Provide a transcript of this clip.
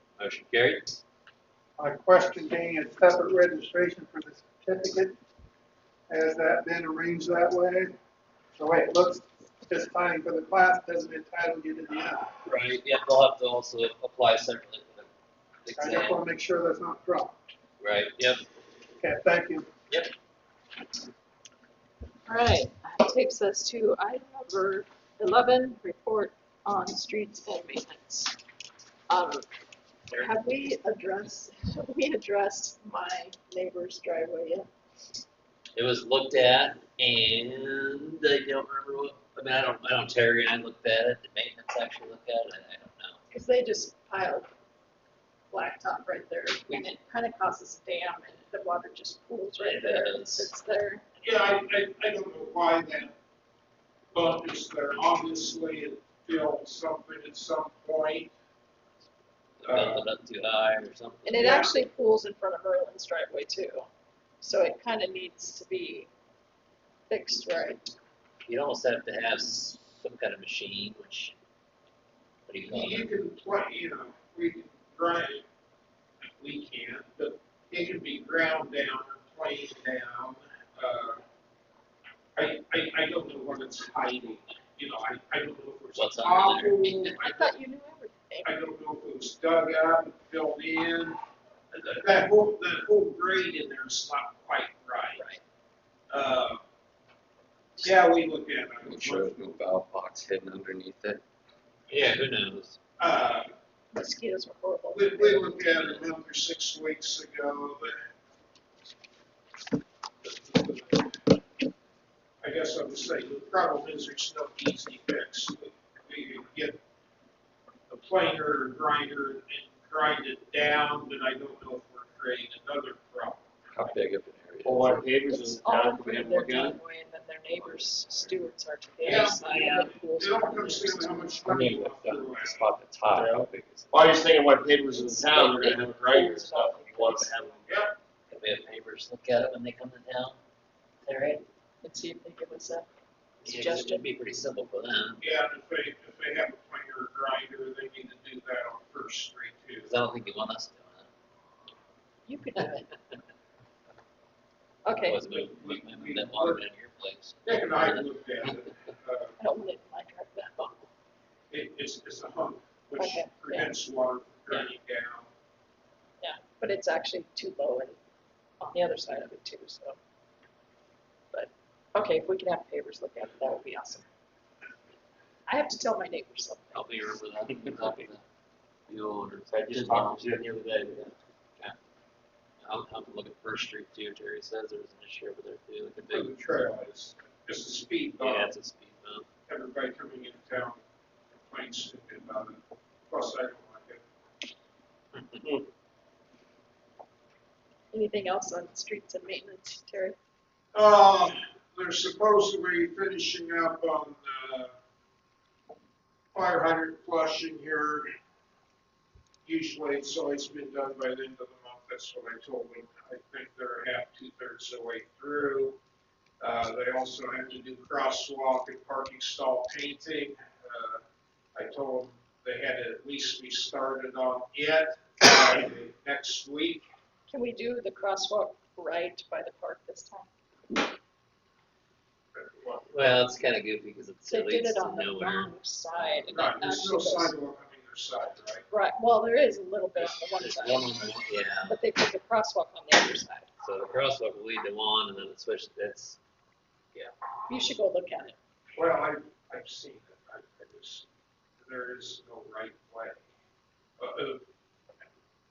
Motion carried. My question being a separate registration for the certificate, has that been arranged that way? So way it looks just fine for the class, doesn't entitle you to the, other. Right, yeah, they'll have to also apply separately for the I just exam. wanna make sure that's not dropped. Right, yep. Okay, thank you. All right, that takes us to item number eleven, report on streets and maintenance. Um, have we addressed, have we addressed my neighbor's driveway yet? It was looked at and I don't remember what, I mean, I don't, I don't, Terry and I looked at it, the maintenance actually looked at it, I I don't know. Cause they just piled blacktop right there and it kinda causes a dam and the water just pools right It there and does. sits there. Yeah, I, I, I don't know why that bump is there. Obviously, it filled something at some point. They Built it up too high or something. And it Yeah. actually pools in front of Merlin's driveway too. So it kinda needs to be fixed right. You'd almost have to have s- some kind of machine, which, what do you call You it? can play, you know, we can grind, we can't, but it can be ground down or played down. Uh, I, I, I don't know what it's hiding, you know, I, I don't know if What's it's under there? awful. I thought you knew everything. I don't know if it was dug up and filled in. That- That whole, that whole grade in there is not quite right. Right. Uh, Yeah, we look at it. I'm sure there's no valve box hidden underneath it. Yeah, who knows? Uh, Mosquitoes are horrible. We, we looked at it another six weeks ago, but. I guess I'm just saying, the problem is there's no easy fix. We can get a planer or grinder and grind it down, but I don't know if we're creating another problem. How big of an area? All our neighbors in It's the all town come over in their and look at it. driveway and then their neighbors, stewards are to the Yeah, other side. yeah. and it pools They don't over there. understand how much I money mean, we with threw the away. the spot that's high, how big is it? Well, you're saying what neighbors in the town are gonna have a grinder and stuff, and you want them to have them. Yep, Could we have neighbors look at it when they come to town? Terry? Let's see if they give us a Yeah, 'cause suggestion. It'd be pretty simple for them, yeah, and if they, if they have a planer or grinder, they need to do that on First Street too. because I don't think you want us doing it. You could do it. Okay, Was we, we, we that water in your place. Nick and I looked at it, uh, I don't want it in my driveway. It, it's, it's a hump, which Okay, yeah. prevents water from draining down. Yeah, but it's actually too low and on the other side of it too, so. But, okay, if we can have neighbors look at it, that would be awesome. I have to tell my neighbors something. Help me remember that. Help me. The old. So I just talked to you the other day, yeah. I'll have to look at First Street too, Terry says there was an issue over there too, like a But big, the trail is, it's a speed yeah, bump. it's a speed bump. Everybody coming into town complains about it. Plus, I don't like it. Anything else on streets and maintenance, Terry? Uh, they're supposedly finishing up on, uh, fire hydrant flushing here. Usually, it's always been done by the end of the month, that's what I told them. I think they're half, two-thirds of the way through. Uh, they also have to do crosswalk and parking stall painting. Uh, I told them they had to at least be started on it by next week. Can we do the crosswalk right by the park this time? Well, it's kind of goofy because it They did leads it to on the nowhere. wrong side and it Right, actually there's no goes. sidewalk on either side, right? Right, well, there is a little bit on the one There's one side, on the, yeah, but they put the crosswalk on the other side. so the crosswalk will lead to one and then it switches, that's, You should go look at it. Well, I, I've seen it, I, I just, there is no right way. Uh, uh,